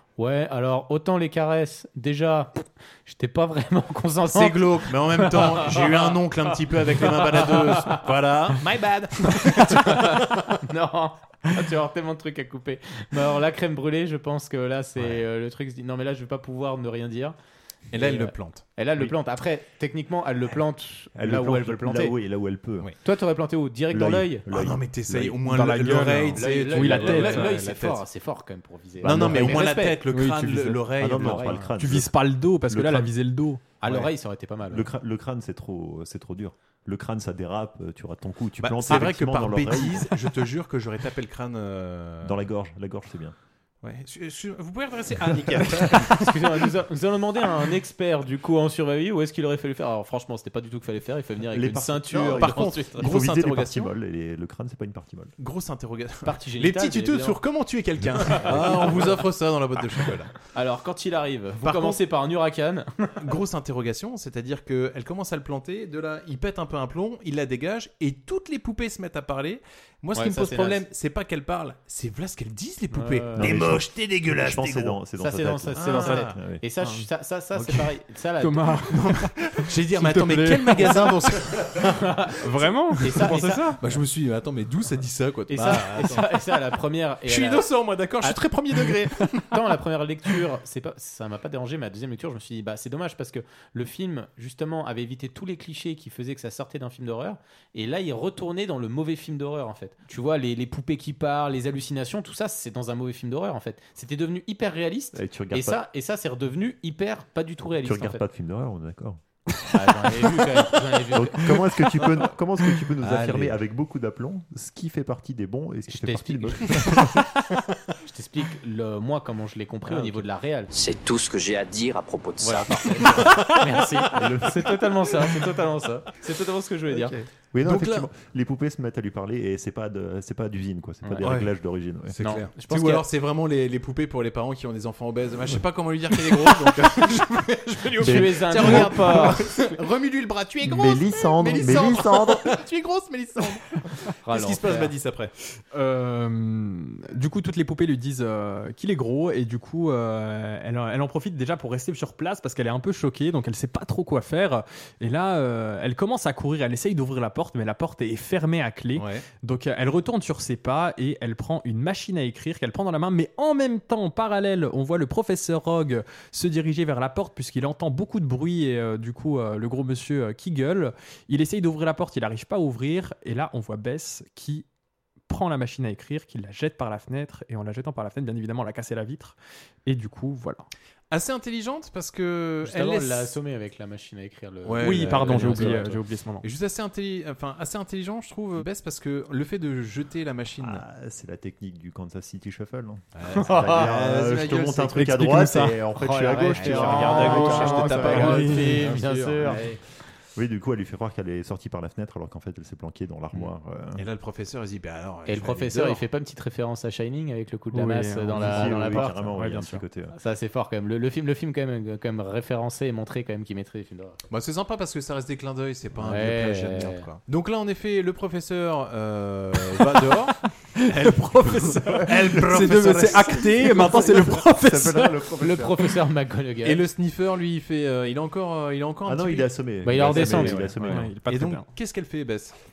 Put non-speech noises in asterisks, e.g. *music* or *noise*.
Ouais, alors autant les caresses, déjà, j'étais pas vraiment *laughs* consentant. C'est glauque, mais en même temps, j'ai eu un oncle un petit peu avec les mains *laughs* baladeuses. Voilà. My bad. non. Ah, tu vas avoir tellement de trucs à couper. Mais alors la crème brûlée, je pense que là, c'est euh, le truc. se dit, non, mais là, je vais pas pouvoir ne rien dire. Et là, elle le plante. Et là, elle le Oui. plante. Après, techniquement, elle le plante Elle là le où plante elle veut le planter. Là où, et là où elle peut. hein. Toi, t'aurais planté où Direct dans l'œil Ah non, mais t'essayes euh, L'œil. au moins Dans la l- gueule, l'oreille, hein. tu sais, L'œil, tu- l'œil, la l'œil, tête, l'œil, ouais, l'œil, la c'est tête. fort, c'est fort quand même pour viser. Non, non, mais au moins la respect. tête, le Oui, tu crâne, vises le- le- l'oreille. Ah non, non, l'oreille. pas le crâne. Tu vises pas le dos parce que Le là, elle a crâne. visé le dos. À l'oreille, ça aurait été pas mal. Le, crâne, le crâne, c'est trop, c'est trop dur. Le crâne, ça dérape, euh, tu rates ton coup. Tu Bah, plantes c'est vrai que effectivement par dans l'oreille. bêtise, je te jure que j'aurais tapé le crâne. euh, Dans la gorge, la gorge, c'est bien. Ouais. Su- su- Vous pouvez redresser. Ah, nickel. Excusez-moi, nous, a- nous allons demander à un expert du coup en survie où est-ce qu'il aurait fallu faire. Alors franchement, c'était pas du tout qu'il fallait faire. Il fallait venir avec Les une par- ceinture. Non, par il faut- contre, il faut viser les parties molles, et les- le crâne, c'est pas une partie molle. *laughs* Grosse interrogation. Partie Les génitale, petits bien tutos évidemment. sur comment tuer quelqu'un. *laughs* Ah, on vous offre ça dans la boîte de chocolat. Alors quand il arrive, vous Par commencez par un huracan. Grosse interrogation, c'est-à-dire qu'elle commence à le planter, de là, il pète un peu un plomb, il la dégage, et toutes les poupées se mettent à parler. Moi, ce Ouais, qui me ça, pose c'est problème, c'est pas qu'elles parlent, c'est voilà ce qu'elles disent, les poupées. Ouais. T'es Non, mais je moche, pense- t'es dégueulasse, je pense t'es que c'est gros. dans- c'est Ça c'est dans, ça, c'est dans sa tête. Ah. Et ça, Ah. je- ça, ça, ça, Ok. c'est pareil. Ça, *laughs* la- Thomas. J'ai dit, S'il mais te attends, mais plaît. quel magasin dans ce... Vraiment Et ça- Vous pensez et ça- ça *laughs* Bah, je me suis dit, attends, mais d'où ça dit ça, quoi Et, Bah, ça, et, attends. ça, et ça, la première. et Je suis la- innocent, moi, d'accord Je suis Ah. très premier *laughs* degré. Dans la première lecture, c'est pas, ça m'a pas dérangé, mais à la deuxième lecture, je me suis dit, bah, c'est dommage parce que le film, justement, avait évité tous les clichés qui faisaient que ça sortait d'un film d'horreur. Et là, il retournait dans le mauvais film d'horreur, en fait. Tu vois, les, les poupées qui parlent, les hallucinations, tout ça, c'est dans un mauvais film d'horreur, en fait. C'était devenu hyper réaliste. Et Eh, tu regardes pas- ça, et ça, c'est redevenu hyper pas du tout Tu réaliste. en regardes fait. pas de film d'horreur, on est d'accord. Ah, j'en ai vu, quand même, j'en ai vu. Donc, comment est-ce que tu peux, comment est-ce que tu peux nous Allez. affirmer avec beaucoup d'aplomb ce qui fait partie des bons et ce qui fait partie des mauvais *laughs* Je t'explique le- moi comment je l'ai compris Ah, au niveau de la réal. C'est tout ce que j'ai à dire à propos de Voilà, ça. parfait. Merci. C'est totalement ça, c'est totalement ça. C'est totalement ce que je voulais dire. Oui, non, Donc là- effectivement, les poupées se mettent à lui parler et c'est pas de, c'est pas d'usine quoi, c'est pas Ouais. des Ouais. réglages d'origine. ouais. C'est clair. je pense ou qu'il y a- alors c'est vraiment les, les poupées pour les parents qui ont des enfants obèses. Je sais pas comment lui dire qu'il est gros, *laughs* donc euh, je, vais, je vais lui Tu offrir- es un Tiens, gros regarde porc. Remue-lui le bras. Tu es grosse. Mélissandre, Mélissandre. tu es grosse, Mélissandre. Qu'est-ce qui se passe, Badis, après Euh, Du coup, toutes les poupées lui disent euh, qu'il est gros et du coup, euh, elle, elle en profite déjà pour rester sur place parce qu'elle est un peu choquée, donc elle sait pas trop quoi faire. Et là, euh, elle commence à courir, elle essaye d'ouvrir la porte, mais la porte est fermée à clé. Donc, euh, elle retourne sur ses pas et elle prend une machine à écrire qu'elle prend dans la main, mais en même temps, en parallèle, on voit le professeur Rogue se diriger vers la porte puisqu'il entend beaucoup de bruit et euh, du coup, euh, le gros monsieur euh, qui gueule. Il essaye d'ouvrir la porte, il n'arrive pas à ouvrir et là, on voit Bess qui prend la machine à écrire, qui la jette par la fenêtre, et en la jetant par la fenêtre, bien évidemment, elle a cassé la vitre. Et du coup, voilà. Assez intelligente parce que Juste elle avant, laisse- elle l'a assommé avec la machine à écrire. Le, Ouais, oui, la- pardon, la- j'ai la- oublié, la- j'ai oublié ce moment. Et Juste assez, intelli- enfin, assez intelligent, je trouve, Bess, parce que le fait de jeter la machine. Ah, c'est la technique du Kansas City Shuffle. non c'est C'est-à-dire, pas- euh, vas-y, ma je te gueule, monte c'est un quoi truc à Explique-nous droite ça. et en fait Oh je suis la à gauche. vache, tu tu regardes Ah, regardes à gauche et je te tape à droite. Oui, bien sûr. Oui, du coup, elle lui fait croire qu'elle est sortie par la fenêtre alors qu'en fait, elle s'est planquée dans l'armoire. euh. Et là, le professeur, il se dit Bah alors. je Et vais le aller professeur, dehors. il fait pas une petite référence à Shining avec le coup de la Oui, masse euh, dans oui, la si, Ah, dans oui, la oui, porte. carrément, oui, bien sûr. Côté, euh. *laughs* ouais. Ça c'est fort quand même. Le, le film, le film quand même, quand même référencé et montré quand même qu'il maîtrise les films d'horreur. Bah, c'est sympa parce que ça reste des clins d'œil, c'est pas un vieux Ouais. plagiat de merde, quoi. Donc là, en effet, le professeur euh, va dehors. Elle professeur. C'est devenu- c'est acté, et maintenant, c'est le professeur. Ça s'appellera le professeur. Le professeur *laughs* McGonagall. Et le sniffer, lui, il fait, euh, il est encore, euh, il est encore. un Ah non, petit il peu- est assommé. Bah, il est en assommé, descente. il est assommé, Ouais, non. ouais, il est pas Et très donc, bien. qu'est-ce qu'elle fait, Bess